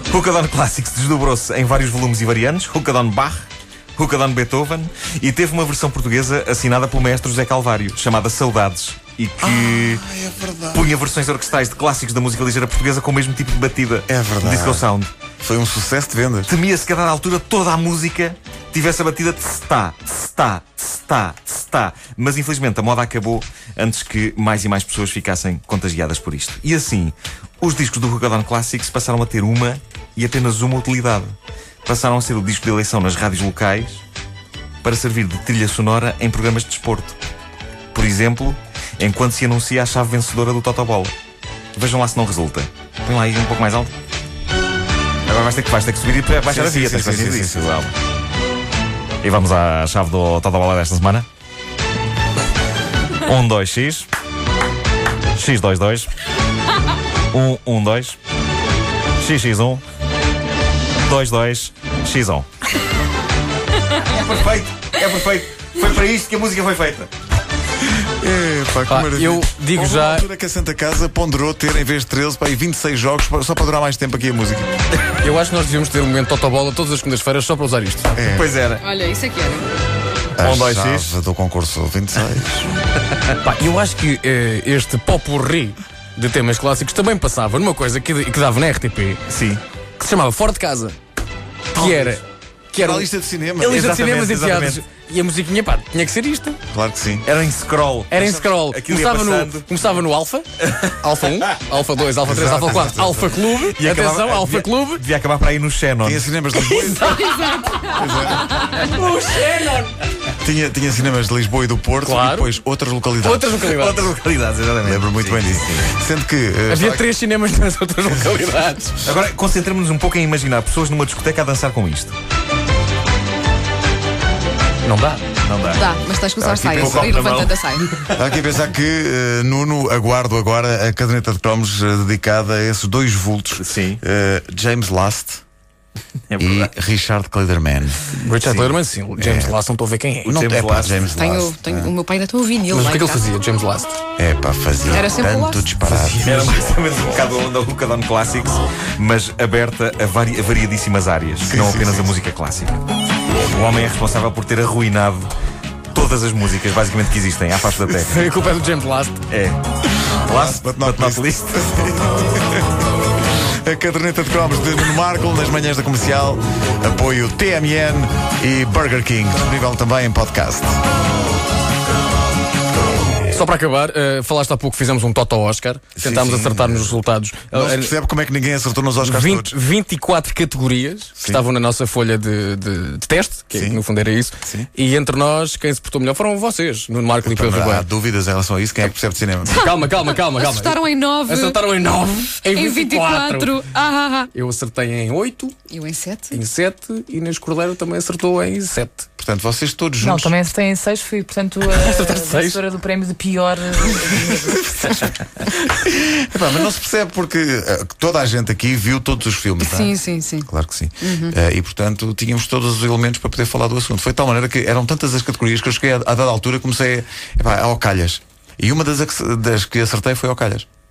Hookadon Classics desdobrou-se em vários volumes e variantes, Hookadon Bach, Hookadon Beethoven, e teve uma versão portuguesa assinada pelo mestre José Calvário, chamada Saudades, e que É verdade. punha versões orquestrais de clássicos da música ligeira portuguesa com o mesmo tipo de batida. É verdade. Disco sound. Foi um sucesso de vendas. Temia-se que a dada altura toda a música tivesse a batida de está, está, está, está. Mas infelizmente a moda acabou antes que mais e mais pessoas ficassem contagiadas por isto. E assim, os discos do Rockadon Classics passaram a ter uma e apenas uma utilidade. Passaram a ser o disco de eleição nas rádios locais para servir de trilha sonora em programas de desporto. Por exemplo, enquanto se anuncia a chave vencedora do Totobola. Vejam lá se não resulta. Põe lá aí um pouco mais alto. Agora vais ter que, vais ter que subir e para baixar Sim, a via. sim, tens sim, consciência sim, disso. sim, sim. Álvaro. E vamos à chave do Totobola desta semana. 1, 2, X. X, 2, 2. 1, 1, 2. um, X, X, 1. 2, 2. X, 1. É perfeito, é perfeito. Foi para isto que a música foi feita. Epá, que Pá, maravilha. eu digo Houve já- Uma altura que a Santa Casa ponderou ter, em vez de 13, pá, aí 26 jogos pá, só para durar mais tempo aqui a música. Eu acho que nós devíamos ter um momento de totobola todas as segundas-feiras só para usar isto. É. Pois era. Olha, isso é que era. A Um, dois, chave seis. do concurso 26. Pá, eu acho que eh, este popurri de temas clássicos também passava numa coisa que, que dava na RTP Sim. que se chamava Fora de Casa. Que era. Que era Era a um- lista de cinema. a lista de Exatamente, cinemas e exatamente. teatros. E a musiquinha, pá, tinha que ser isto. Claro que sim. Era em scroll. Era em scroll. Aquilo ia Começava no, passando. começava no um, Alfa, Alfa 1, Alfa 2, Alfa 3, Exato, Alfa 4, exato, Alfa Clube. E E acabava- atenção, Alfa devia- Clube. Devia acabar para aí no Shannon. Tinha cinemas de Lisboa. Exato, Tinha, tinha cinemas de Lisboa e do Porto Claro. e depois outras localidades. Outras localidades. Outras localidades, exatamente. Lembro muito Sim, bem disso. sim, sim. Sendo que. eh, Havia está- três cinemas nas outras localidades. Agora, concentremos-nos um pouco em imaginar pessoas numa discoteca a dançar com isto. Não dá. Não dá. Dá, mas tens que usar aqui saias. com o E copo na mão. levanta da saia. Há aqui a pensar que, eh, Nuno, aguardo agora a caderneta de cromos eh, dedicada a esses dois vultos. Sim. Eh, James Last É e verdade. Richard Clayderman. Richard Lerman, sim. James Last, não estou a ver quem é. Não James é pá, Last. James Tenho, Last. tenho, o meu pai ainda tem um vinil Mas o lá que é em que ele casa. fazia, James Last? É pá, fazia Era sempre o tanto Last. disparado. Era mais ou menos um bocado a onda Hookadon Classics, mas aberta a, vari- a variadíssimas áreas, não sim, apenas sim, a música clássica. O homem é responsável por ter arruinado todas as músicas, basicamente, que existem à face da terra. A culpa é do James Last. É. Last but not, least. A caderneta de cromos de Nuno Marco nas manhãs da comercial. Apoio TMN e Burger King. Disponível também em podcast. Só para acabar, eh, falaste há pouco, fizemos um Toto Oscar. Tentámos sim. acertar nos resultados. Não se Eh, percebe como é que ninguém acertou nos Oscars 20, todos. 24 categorias que estavam na nossa folha de, de- de teste, que Sim. no fundo era isso. Sim. E entre nós, quem se portou melhor foram vocês, Nuno Marco e Pedro Não Há Ribeiro. dúvidas em relação a isso. Quem é que percebe de cinema? Calma, calma, calma, calma. Acertaram em nove. Acertaram em 9, Em 24. Ah, ah, ah. Eu acertei em 8, Eu em 7. em 7 e Inês Cordeiro também acertou em 7. Portanto, vocês todos Não, juntos. também acertei em 6, fui, portanto, Acertaste a seis? vencedora do prémio de pior. eh, Epá, mas não se percebe porque eh, toda a gente aqui viu todos os filmes. não é? Sim, Uhum. sim, sim. Claro que sim. Eh, e portanto tínhamos todos os elementos para poder falar do assunto. Foi de tal maneira que eram tantas as categorias que eu cheguei a, a dada altura comecei a, epá, ao calhas. E uma das, a que se- das que acertei foi ao calhas.